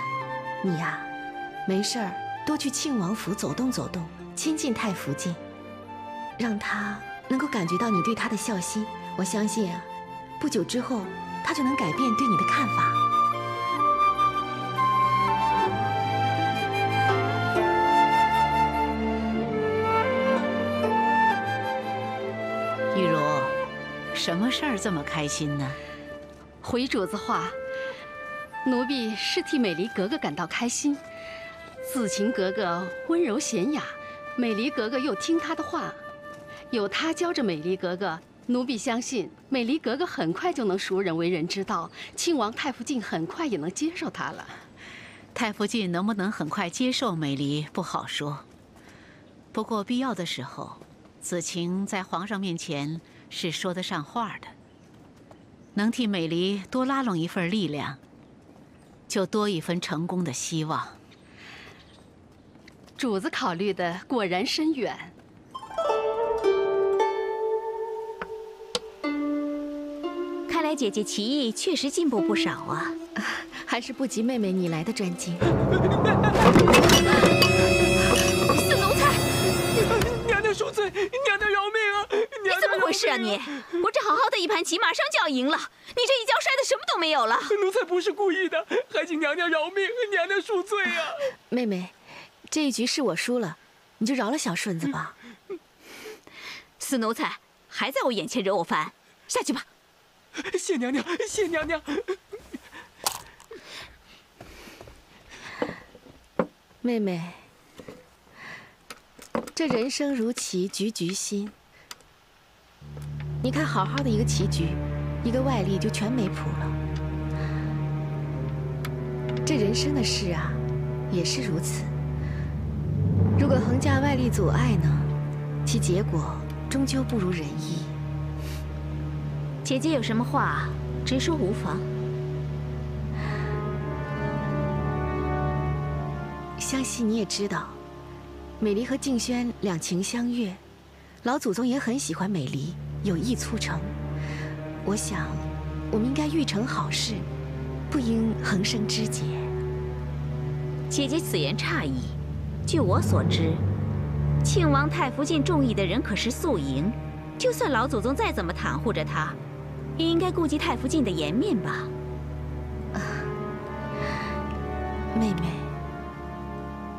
你呀，没事儿多去庆王府走动走动，亲近太福晋，让他能够感觉到你对他的孝心。我相信啊，不久之后他就能改变对你的看法。什么事儿这么开心呢？回主子话，奴婢是替美离格格感到开心。子晴格格温柔娴雅，美离格格又听她的话，有她教着美离格格，奴婢相信美离格格很快就能熟人为人之道，亲王太福晋很快也能接受她了。太福晋能不能很快接受美离不好说，不过必要的时候，子晴在皇上面前是说得上话的。能替美离多拉拢一份力量，就多一分成功的希望。主子考虑的果然深远。看来姐姐棋艺确实进步不少啊，还是不及妹妹你来的专精。事啊你？我这好好的一盘棋，马上就要赢了，你这一跤摔的什么都没有了。奴才不是故意的，还请娘娘饶命，娘娘恕罪啊！妹妹，这一局是我输了，你就饶了小顺子吧。死奴才，还在我眼前惹我烦，下去吧。谢娘娘，谢娘娘。妹妹，这人生如棋，局局新。你看，好好的一个棋局，一个外力就全没谱了。这人生的事啊，也是如此。如果横加外力阻碍呢，其结果终究不如人意。姐姐有什么话，直说无妨。相信你也知道，美离和静轩两情相悦，老祖宗也很喜欢美离，有意促成。我想，我们应该欲成好事，不应横生枝节。姐姐此言差矣。据我所知，庆王太福晋中意的人可是素莹，就算老祖宗再怎么袒护着她，也应该顾及太福晋的颜面吧。啊，妹妹，